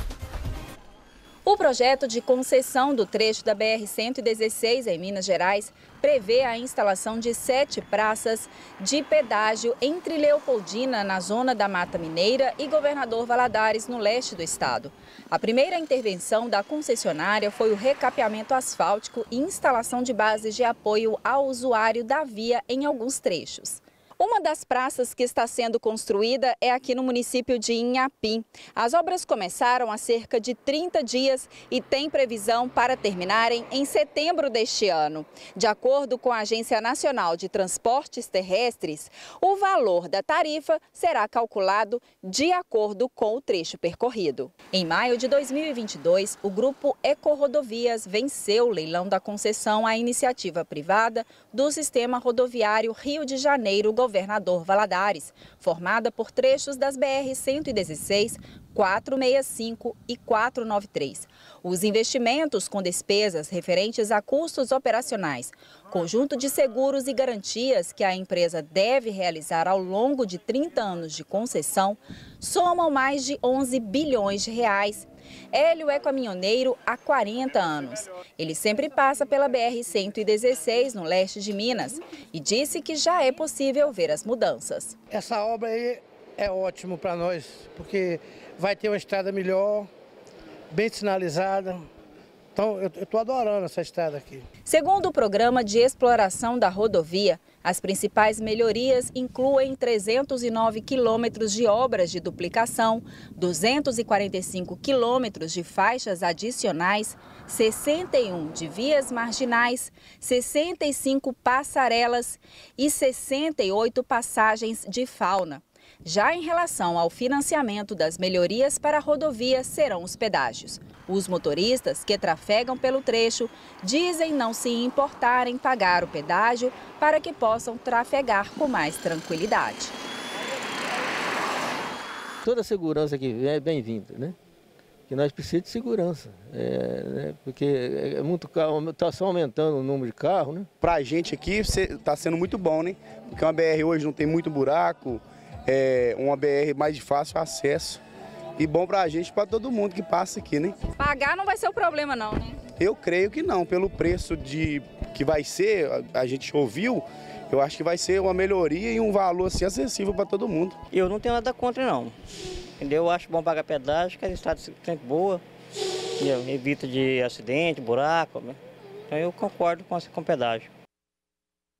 O projeto de concessão do trecho da BR-116 em Minas Gerais prevê a instalação de sete praças de pedágio entre Leopoldina, na zona da Mata Mineira, e Governador Valadares, no leste do estado. A primeira intervenção da concessionária foi o recapeamento asfáltico e instalação de bases de apoio ao usuário da via em alguns trechos. Uma das praças que está sendo construída é aqui no município de Inhapim. As obras começaram há cerca de 30 dias e têm previsão para terminarem em setembro deste ano. De acordo com a Agência Nacional de Transportes Terrestres, o valor da tarifa será calculado de acordo com o trecho percorrido. Em maio de 2022, o grupo Ecorodovias venceu o leilão da concessão à iniciativa privada do Sistema Rodoviário Rio de Janeiro Governador Valadares, formada por trechos das BR-116, 465 e 493. Os investimentos com despesas referentes a custos operacionais, conjunto de seguros e garantias que a empresa deve realizar ao longo de 30 anos de concessão, somam mais de 11 bilhões de reais. Hélio é caminhoneiro há 40 anos. Ele sempre passa pela BR-116 no leste de Minas e disse que já é possível ver as mudanças. Essa obra aí é ótimo para nós, porque vai ter uma estrada melhor, bem sinalizada, então, eu estou adorando essa estrada aqui. Segundo o programa de exploração da rodovia, as principais melhorias incluem 309 quilômetros de obras de duplicação, 245 quilômetros de faixas adicionais, 61 de vias marginais, 65 passarelas e 68 passagens de fauna. Já em relação ao financiamento das melhorias para a rodovia, serão os pedágios. Os motoristas que trafegam pelo trecho dizem não se importar em pagar o pedágio para que possam trafegar com mais tranquilidade. Toda segurança que é bem-vinda, né? Que nós precisamos de segurança, é, né? porque é muito carro, está só aumentando o número de carros, né? Para a gente aqui está sendo muito bom, né? Porque uma BR hoje não tem muito buraco, é uma BR mais de fácil acesso e bom para a gente, para todo mundo que passa aqui, né? Pagar não vai ser o problema não, né? Eu creio que não, pelo preço de que vai ser, a, a gente ouviu, eu acho que vai ser uma melhoria e um valor assim acessível para todo mundo. Eu não tenho nada contra não, entendeu? Eu acho bom pagar pedágio, que a estrada sempre boa, evita de acidente, buraco, né? Então eu concordo com, com pedágio